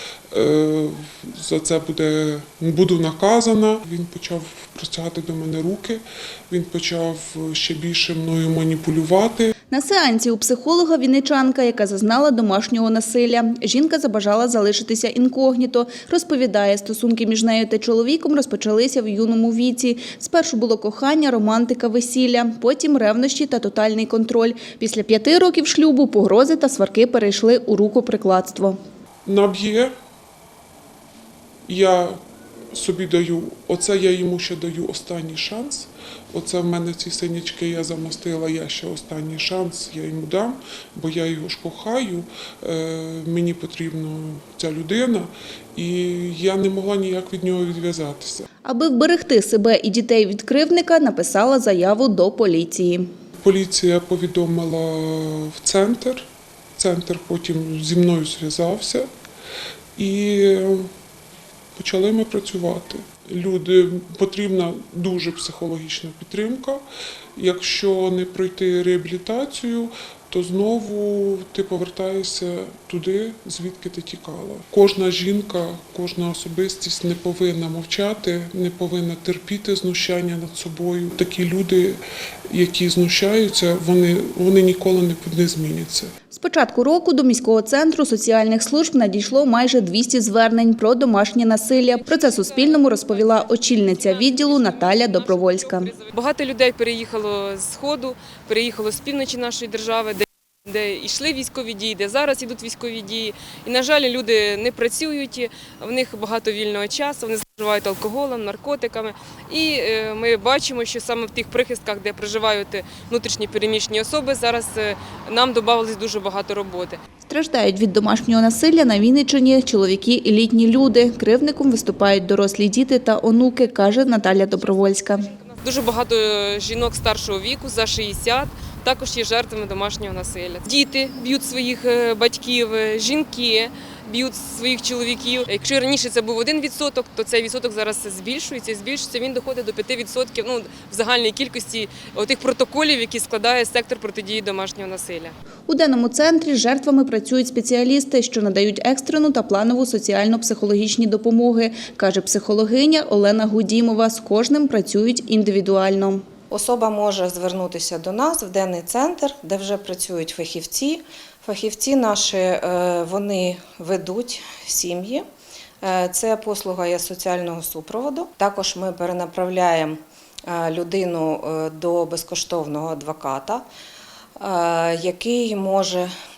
за це буде буду наказана. Він почав простягати до мене руки, він почав ще більше мною маніпулювати. На сеансі у психолога вінничанка, яка зазнала домашнього насилля. Жінка забажала залишитися інкогніто. Розповідає, стосунки між нею та чоловіком розпочалися в юному віці. Спершу було кохання, романтика, весілля, потім ревнощі та тотальний контроль. Після п'яти років шлюбу погрози та сварки перейшли у рукоприкладство. Наб'є, я собі даю, оце я йому ще даю останній шанс. Оце в мене ці синячки я замостила, я ще останній шанс я йому дам, бо я його ж кохаю, е, мені потрібна ця людина, і я не могла ніяк від нього відв'язатися. Аби вберегти себе і дітей від кривдника, написала заяву до поліції. Поліція повідомила в центр, центр потім зі мною зв'язався і почали ми працювати. Люди потрібна дуже психологічна підтримка. Якщо не пройти реабілітацію, то знову ти повертаєшся туди, звідки ти тікала. Кожна жінка, кожна особистість не повинна мовчати, не повинна терпіти знущання над собою. Такі люди, які знущаються, вони, вони ніколи не, не зміняться. З початку року до міського центру соціальних служб надійшло майже 200 звернень про домашнє насилля. Про це Суспільному розповіла очільниця відділу Наталя Добровольська. Багато людей переїхало з сходу, переїхало з півночі нашої держави, де, йшли військові дії, де зараз йдуть військові дії. І, на жаль, люди не працюють, в них багато вільного часу, вони зловживають алкоголем, наркотиками. І е, ми бачимо, що саме в тих прихистках, де проживають внутрішні переміщені особи, зараз е, нам додавалось дуже багато роботи. Страждають від домашнього насилля на Вінниччині чоловіки і літні люди. Кривником виступають дорослі діти та онуки, каже Наталя Добровольська. Дуже багато жінок старшого віку за 60 також є жертвами домашнього насилля. Діти б'ють своїх е, батьків, е, жінки б'ють своїх чоловіків. Якщо раніше це був один відсоток, то цей відсоток зараз збільшується. Збільшується він доходить до 5% ну, в загальній кількості тих протоколів, які складає сектор протидії домашнього насилля. У денному центрі жертвами працюють спеціалісти, що надають екстрену та планову соціально-психологічні допомоги, каже психологиня Олена Гудімова. З кожним працюють індивідуально. Особа може звернутися до нас в денний центр, де вже працюють фахівці. Фахівці наші е, вони ведуть сім'ї. Е, Це послуга є соціального супроводу. Також ми перенаправляємо е, людину до безкоштовного адвоката, який може